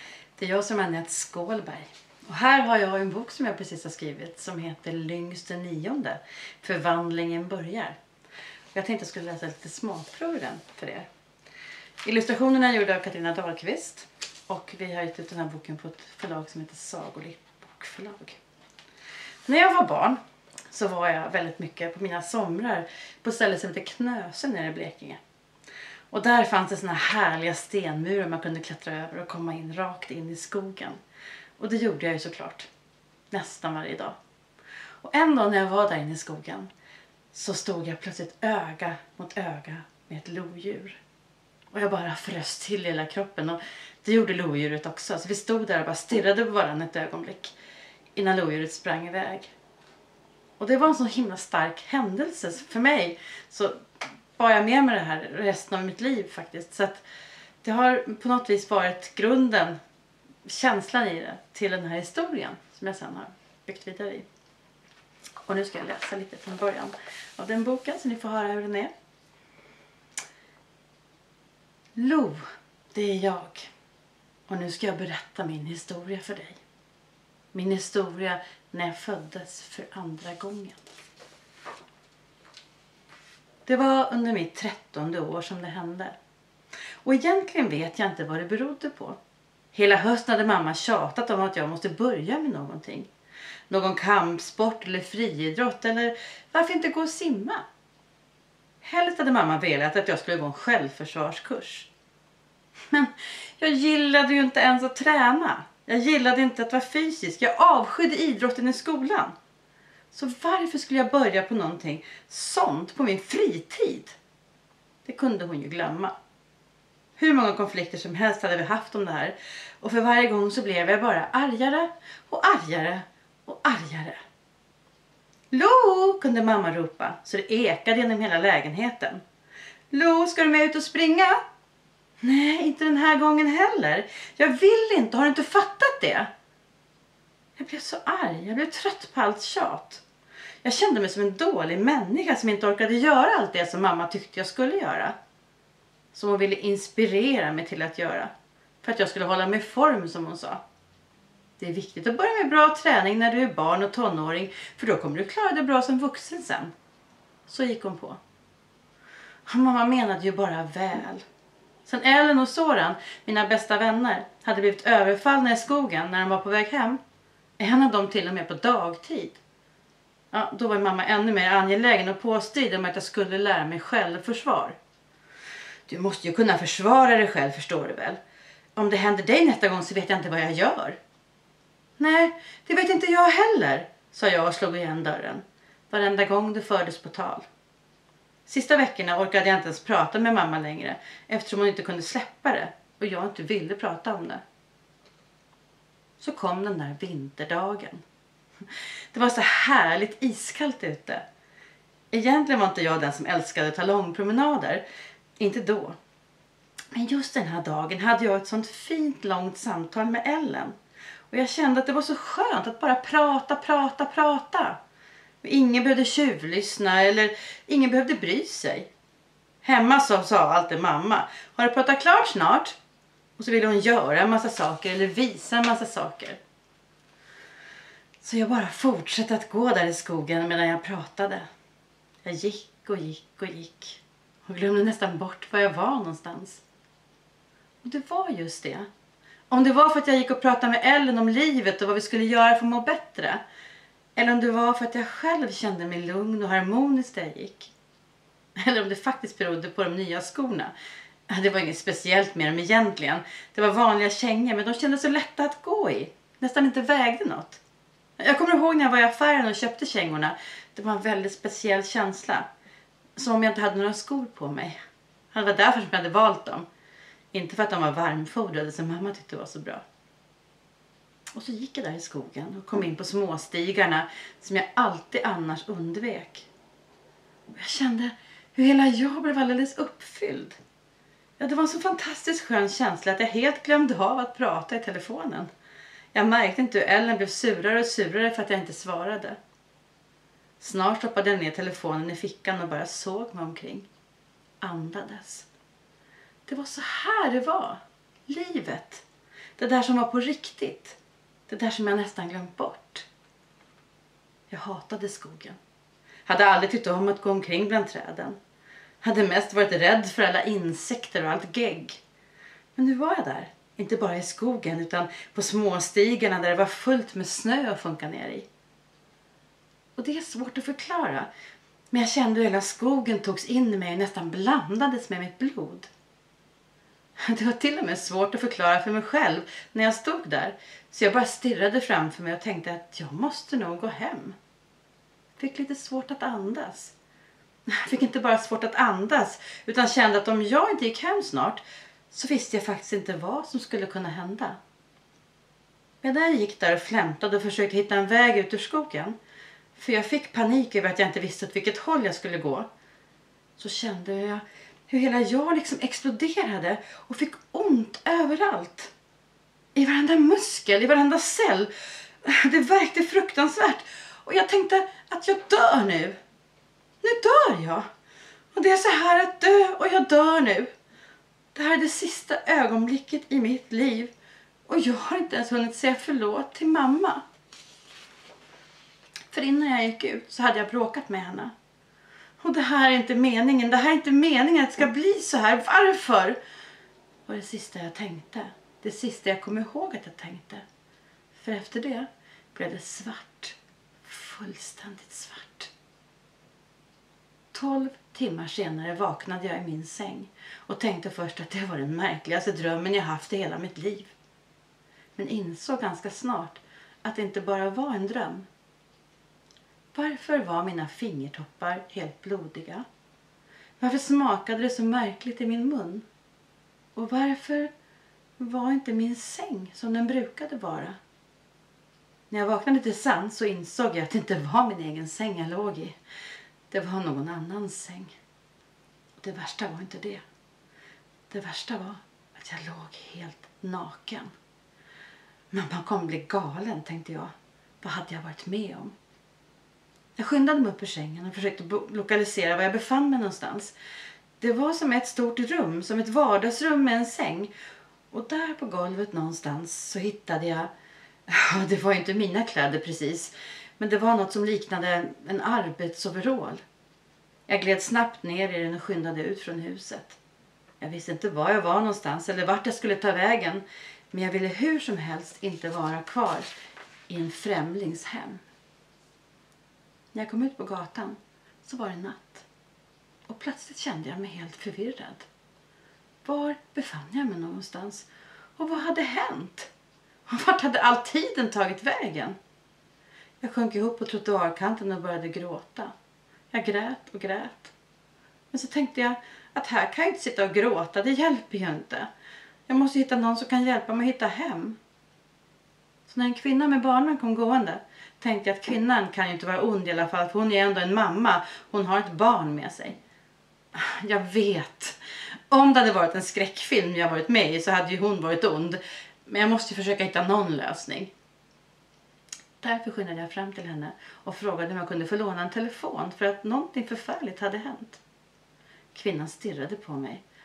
Det är jag som är Anette Skålberg. Och här har jag en bok som jag precis har skrivit som heter Lyngs den nionde. Förvandlingen börjar. Jag tänkte att jag skulle läsa lite smakprov den för er. Illustrationerna är gjorda av Katarina Dahlqvist. Och vi har gett ut den här boken på ett förlag som heter Sagolipp bokförlag. När jag var barn så var jag väldigt mycket på mina somrar på ett ställe som heter Knösen nere i Blekinge. Och där fanns det såna härliga stenmurar man kunde klättra över och komma in rakt in i skogen. Och det gjorde jag ju såklart. Nästan varje dag. Och en dag när jag var där inne i skogen så stod jag plötsligt öga mot öga med ett lodjur. Och jag bara frös till i hela kroppen. Och det gjorde lodjuret också. Så vi stod där och bara stirrade på varandra ett ögonblick. Innan lodjuret sprang iväg. Och det var en så himla stark händelse för mig. Så bar jag med mig det här resten av mitt liv faktiskt. Så att det har på något vis varit grunden, känslan i det, till den här historien som jag sen har byggt vidare i. Och nu ska jag läsa lite från början av den boken så ni får höra hur den är. Lo, det är jag. Och nu ska jag berätta min historia för dig. Min historia när jag föddes för andra gången. Det var under mitt trettonde år som det hände. Och egentligen vet jag inte vad det berodde på. Hela hösten hade mamma tjatat om att jag måste börja med någonting. Någon kampsport eller friidrott eller varför inte gå och simma? Helst hade mamma velat att jag skulle gå en självförsvarskurs. Men jag gillade ju inte ens att träna. Jag gillade inte att vara fysisk. Jag avskydde idrotten i skolan. Så varför skulle jag börja på någonting sånt på min fritid? Det kunde hon ju glömma. Hur många konflikter som helst hade vi haft om det här. Och för varje gång så blev jag bara argare och argare och argare. Lo! kunde mamma ropa så det ekade genom hela lägenheten. Lo, ska du med ut och springa? Nej, inte den här gången heller. Jag vill inte, har du inte fattat det? Jag blev så arg, jag blev trött på allt tjat. Jag kände mig som en dålig människa som inte orkade göra allt det som mamma tyckte jag skulle göra. Som hon ville inspirera mig till att göra. För att jag skulle hålla mig i form som hon sa. Det är viktigt att börja med bra träning när du är barn och tonåring för då kommer du klara dig bra som vuxen sen. Så gick hon på. Mamma menade ju bara väl. Sen Ellen och Soran, mina bästa vänner, hade blivit överfallna i skogen när de var på väg hem. En av dem till och med på dagtid. Ja, då var mamma ännu mer angelägen och påstyrd om att jag skulle lära mig självförsvar. Du måste ju kunna försvara dig själv förstår du väl. Om det händer dig nästa gång så vet jag inte vad jag gör. Nej, det vet inte jag heller, sa jag och slog igen dörren. Varenda gång det fördes på tal. Sista veckorna orkade jag inte ens prata med mamma längre eftersom hon inte kunde släppa det och jag inte ville prata om det. Så kom den där vinterdagen. Det var så härligt iskallt ute. Egentligen var inte jag den som älskade att ta långpromenader. Inte då. Men just den här dagen hade jag ett sånt fint långt samtal med Ellen. Och jag kände att det var så skönt att bara prata, prata, prata. Ingen behövde tjuvlyssna eller ingen behövde bry sig. Hemma så sa alltid mamma, har du pratat klart snart? Och så ville hon göra en massa saker eller visa en massa saker. Så jag bara fortsatte att gå där i skogen medan jag pratade. Jag gick och gick och gick och glömde nästan bort var jag var någonstans. Och det var just det. Om det var för att jag gick och pratade med Ellen om livet och vad vi skulle göra för att må bättre eller om det var för att jag själv kände mig lugn och harmonisk där jag gick. Eller om det faktiskt berodde på de nya skorna. Det var inget speciellt med dem egentligen. Det var vanliga kängor men de kändes så lätta att gå i. Nästan inte vägde något. Jag kommer ihåg när jag var i affären och köpte kängorna. Det var en väldigt speciell känsla. Som om jag inte hade några skor på mig. Det var därför som jag hade valt dem. Inte för att de var varmfodrade som mamma tyckte var så bra. Och så gick jag där i skogen och kom in på småstigarna som jag alltid annars undvek. Och jag kände hur hela jag blev alldeles uppfylld. Ja, det var en så fantastiskt skön känsla att jag helt glömde av att prata i telefonen. Jag märkte inte hur Ellen blev surare och surare för att jag inte svarade. Snart stoppade jag ner telefonen i fickan och bara såg mig omkring. Andades. Det var så här det var. Livet. Det där som var på riktigt. Det där som jag nästan glömt bort. Jag hatade skogen. Hade aldrig tyckt om att gå omkring bland träden. Hade mest varit rädd för alla insekter och allt gegg. Men nu var jag där. Inte bara i skogen utan på småstigarna där det var fullt med snö att funka ner i. Och det är svårt att förklara. Men jag kände hur hela skogen togs in i mig och nästan blandades med mitt blod. Det var till och med svårt att förklara för mig själv när jag stod där. Så jag bara stirrade framför mig och tänkte att jag måste nog gå hem. Fick lite svårt att andas. Jag fick inte bara svårt att andas utan kände att om jag inte gick hem snart så visste jag faktiskt inte vad som skulle kunna hända. Medan jag gick där och flämtade och försökte hitta en väg ut ur skogen för jag fick panik över att jag inte visste åt vilket håll jag skulle gå så kände jag hur hela jag liksom exploderade och fick ont överallt. I varenda muskel, i varenda cell. Det verkte fruktansvärt och jag tänkte att jag dör nu. Nu dör jag. Och det är så här att dö och jag dör nu. Det här är det sista ögonblicket i mitt liv och jag har inte ens hunnit säga förlåt till mamma. För innan jag gick ut så hade jag bråkat med henne. Och det här är inte meningen. Det här är inte meningen att det ska bli så här. Varför? var det sista jag tänkte. Det sista jag kom ihåg att jag tänkte. För efter det blev det svart. Fullständigt svart. Tolv timmar senare vaknade jag i min säng och tänkte först att det var den märkligaste drömmen jag haft i hela mitt liv. Men insåg ganska snart att det inte bara var en dröm. Varför var mina fingertoppar helt blodiga? Varför smakade det så märkligt i min mun? Och varför var inte min säng som den brukade vara? När jag vaknade till sans så insåg jag att det inte var min egen säng jag låg i. Det var någon annans säng. Och det värsta var inte det. Det värsta var att jag låg helt naken. Men man kommer bli galen, tänkte jag. Vad hade jag varit med om? Jag skyndade mig upp ur sängen och försökte lokalisera var jag befann mig någonstans. Det var som ett stort rum, som ett vardagsrum med en säng. Och där på golvet någonstans så hittade jag, ja det var ju inte mina kläder precis, men det var något som liknade en arbetsoverall. Jag gled snabbt ner i den och skyndade ut från huset. Jag visste inte var jag var någonstans eller vart jag skulle ta vägen. Men jag ville hur som helst inte vara kvar i en främlings hem. När jag kom ut på gatan så var det natt. Och plötsligt kände jag mig helt förvirrad. Var befann jag mig någonstans? Och vad hade hänt? Och vart hade all tiden tagit vägen? Jag sjönk ihop på trottoarkanten och började gråta. Jag grät och grät. Men så tänkte jag att här kan jag inte sitta och gråta, det hjälper ju inte. Jag måste hitta någon som kan hjälpa mig att hitta hem. Så när en kvinna med barnen kom gående tänkte jag att kvinnan kan ju inte vara ond i alla fall för hon är ändå en mamma. Hon har ett barn med sig. Jag vet. Om det hade varit en skräckfilm jag varit med i så hade ju hon varit ond. Men jag måste ju försöka hitta någon lösning. Därför skyndade jag fram till henne och frågade om jag kunde få låna en telefon för att någonting förfärligt hade hänt. Kvinnan stirrade på mig